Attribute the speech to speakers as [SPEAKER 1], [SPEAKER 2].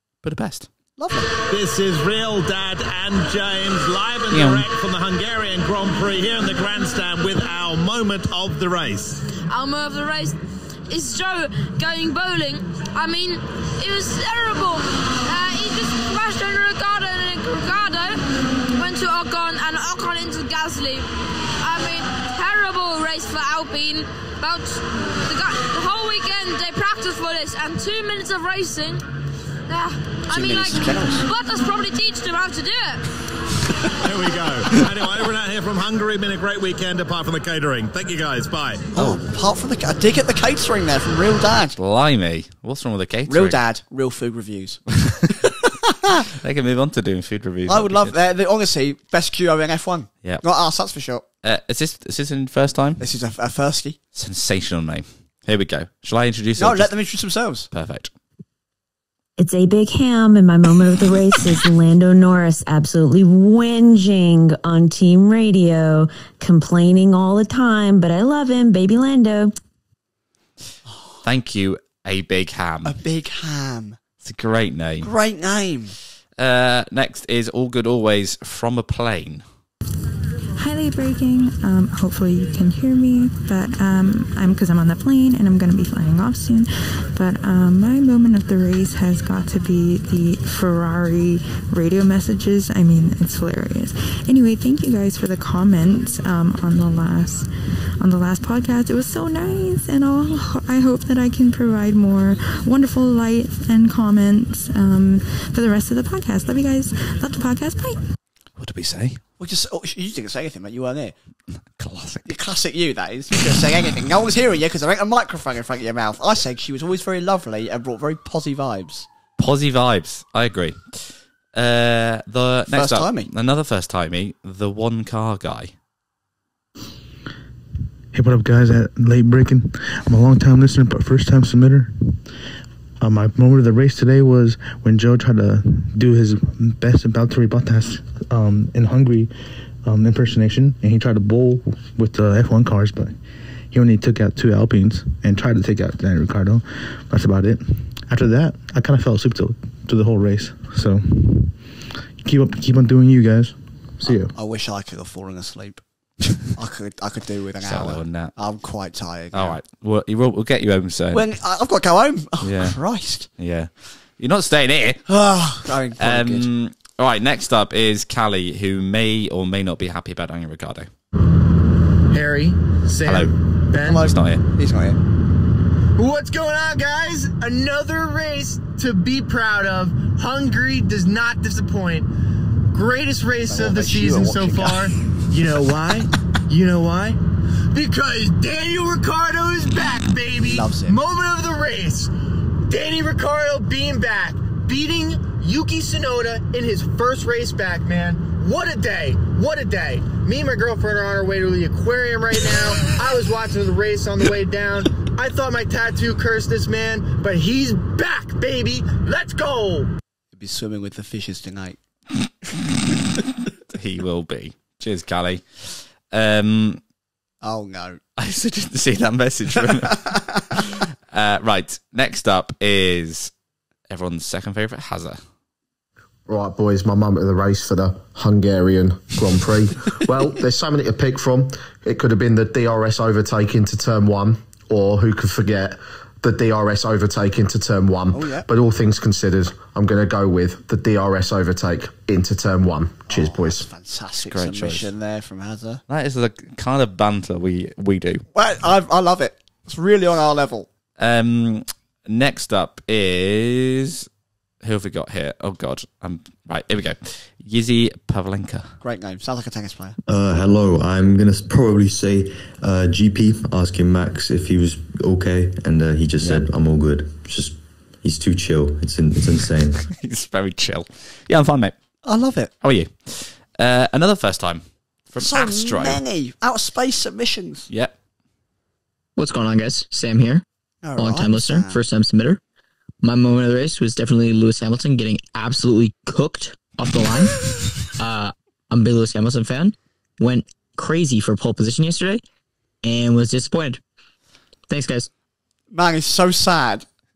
[SPEAKER 1] Budapest.
[SPEAKER 2] Lovely.
[SPEAKER 3] This is Real Dad and James live and
[SPEAKER 1] Yeah.
[SPEAKER 3] direct from the Hungarian Grand Prix here in the grandstand with our moment of the race.
[SPEAKER 4] Alma of the race is Zhou going bowling. I mean, it was terrible. Uh, he just crashed under Ricciardo and then Ricciardo went to Ocon and Ocon into Gasly. I mean, terrible race for Alpine. About the, guy, the whole weekend they practiced for this and two minutes of racing. Uh, I mean,
[SPEAKER 2] minutes
[SPEAKER 4] like,
[SPEAKER 2] is generous.
[SPEAKER 4] Bottas probably teach them how to do it.
[SPEAKER 3] There we go. anyway, everyone out here from Hungary. Been a great weekend apart from the catering. Thank you guys. Bye.
[SPEAKER 2] Oh, apart from the, I did get the catering there from Real Dad.
[SPEAKER 1] Blimey, what's wrong with the catering?
[SPEAKER 2] Real Dad, real food reviews.
[SPEAKER 1] They can move on to doing food reviews.
[SPEAKER 2] I
[SPEAKER 1] That'd
[SPEAKER 2] love that. The, honestly, best QO in F1.
[SPEAKER 1] Yeah.
[SPEAKER 2] Not us, that's for sure.
[SPEAKER 1] Uh, is this is this in first time?
[SPEAKER 2] This is a, a firsty.
[SPEAKER 1] Sensational name. Here we go. Shall I introduce?
[SPEAKER 2] No, let
[SPEAKER 1] Just-
[SPEAKER 2] them introduce themselves.
[SPEAKER 1] Perfect.
[SPEAKER 5] It's a big ham, and my moment of the race is Lando Norris absolutely whinging on team radio, complaining all the time, but I love him, baby Lando.
[SPEAKER 1] Thank you, a big ham.
[SPEAKER 2] A big ham.
[SPEAKER 1] It's a great name.
[SPEAKER 2] Great name.
[SPEAKER 1] Uh, next is all good always from a plane.
[SPEAKER 6] Highly breaking. Um, hopefully you can hear me, but um, I'm because I'm on the plane and I'm going to be flying off soon. But um, my moment of the race has got to be the Ferrari radio messages. I mean, it's hilarious. Anyway, thank you guys for the comments um, on the last on the last podcast. It was so nice, and I'll, I hope that I can provide more wonderful light and comments um, for the rest of the podcast. Love you guys. Love the podcast. Bye.
[SPEAKER 1] What did we say?
[SPEAKER 2] We just oh, you didn't say anything, mate. You weren't there.
[SPEAKER 1] Classic.
[SPEAKER 2] The classic you, that is. You didn't say anything. No one's hearing you because there ain't a microphone in front of your mouth. I said she was always very lovely and brought very posy vibes.
[SPEAKER 1] Posy vibes. I agree. Uh, the next
[SPEAKER 2] First
[SPEAKER 1] up,
[SPEAKER 2] timey.
[SPEAKER 1] another first timey, the one car guy.
[SPEAKER 7] Hey, what up, guys? At Late Braking, I'm a long time listener, but first time submitter. Uh, my moment of the race today was when Zhou tried to do his best Valtteri Bottas um, in Hungary um, impersonation, and he tried to bowl with the F1 cars, but he only took out two Alpines and tried to take out Daniel Ricciardo. That's about it. After that, I kind of fell asleep to, to the whole race. So keep up, keep on doing you guys. See you.
[SPEAKER 2] I wish I could have fallen asleep. I could I could do with an
[SPEAKER 1] Settle
[SPEAKER 2] hour.
[SPEAKER 1] on that.
[SPEAKER 2] I'm quite tired.
[SPEAKER 1] All
[SPEAKER 2] now.
[SPEAKER 1] right. Well, you will, we'll get you home soon.
[SPEAKER 2] When I- I've got to go home. Oh,
[SPEAKER 1] Yeah.
[SPEAKER 2] Christ.
[SPEAKER 1] yeah. You're not staying here.
[SPEAKER 2] Oh, I mean, probably good.
[SPEAKER 1] Um, all right. Next up is Callie, who may or may not be happy about Daniel Ricciardo.
[SPEAKER 8] Harry, Sam,
[SPEAKER 1] Hello.
[SPEAKER 8] Ben.
[SPEAKER 1] He's not here.
[SPEAKER 2] He's not here.
[SPEAKER 8] What's going on, guys? Another race to be proud of. Hungary does not disappoint. Greatest race of the
[SPEAKER 2] bet you are
[SPEAKER 8] season so
[SPEAKER 2] watching,
[SPEAKER 8] far. you know why? You know why? Because Daniel Ricciardo is back, baby.
[SPEAKER 2] Loves it.
[SPEAKER 8] Moment of the race. Danny Ricciardo being back, beating Yuki Tsunoda in his first race back, man. What a day. What a day. Me and my girlfriend are on our way to the aquarium right now. I was watching the race on the way down. I thought my tattoo cursed this man, but he's back, baby. Let's go.
[SPEAKER 2] He'll be swimming with the fishes tonight.
[SPEAKER 1] He will be. Cheers, Callie. Um,
[SPEAKER 2] Oh no.
[SPEAKER 1] I also didn't see that message from uh, Right. Next up is everyone's second favourite, Hazard.
[SPEAKER 9] Right, boys, my moment of the race for the Hungarian Grand Prix. well, there's so many to pick from. It could have been the DRS overtake into turn one, or who could forget the DRS overtake into turn one.
[SPEAKER 2] Oh, yeah.
[SPEAKER 9] But all things considered, I'm going to go with the DRS overtake into turn one. Cheers,
[SPEAKER 2] Oh,
[SPEAKER 9] boys.
[SPEAKER 2] Fantastic
[SPEAKER 1] Great
[SPEAKER 2] submission
[SPEAKER 1] choice.
[SPEAKER 2] there from Hazard.
[SPEAKER 1] That is the kind of banter we, we do.
[SPEAKER 2] Well, I, I love it. It's really on our level.
[SPEAKER 1] Um, next up is who have we got here? Oh God, I'm right. Here we go. Yizzy Pavlenka.
[SPEAKER 2] Great name. Sounds like a tennis player.
[SPEAKER 10] Uh, hello, I'm gonna probably say uh, GP asking Max if he was okay, and uh, he just said I'm all good. It's just he's too chill. It's in, it's insane.
[SPEAKER 1] He's very chill. Yeah, I'm fine, mate.
[SPEAKER 2] I love it.
[SPEAKER 1] How are you? Uh, another first time from
[SPEAKER 2] So
[SPEAKER 1] Astro.
[SPEAKER 2] many out of space submissions.
[SPEAKER 1] Yep.
[SPEAKER 11] What's going on, guys? Sam here.
[SPEAKER 2] All
[SPEAKER 11] Long time listener,
[SPEAKER 2] Sam.
[SPEAKER 11] first time submitter. My moment of the race was definitely Lewis Hamilton getting absolutely cooked off the line. uh, I'm a big Lewis Hamilton fan. Went crazy for pole position yesterday and was disappointed. Thanks, guys.
[SPEAKER 2] Man, it's so sad.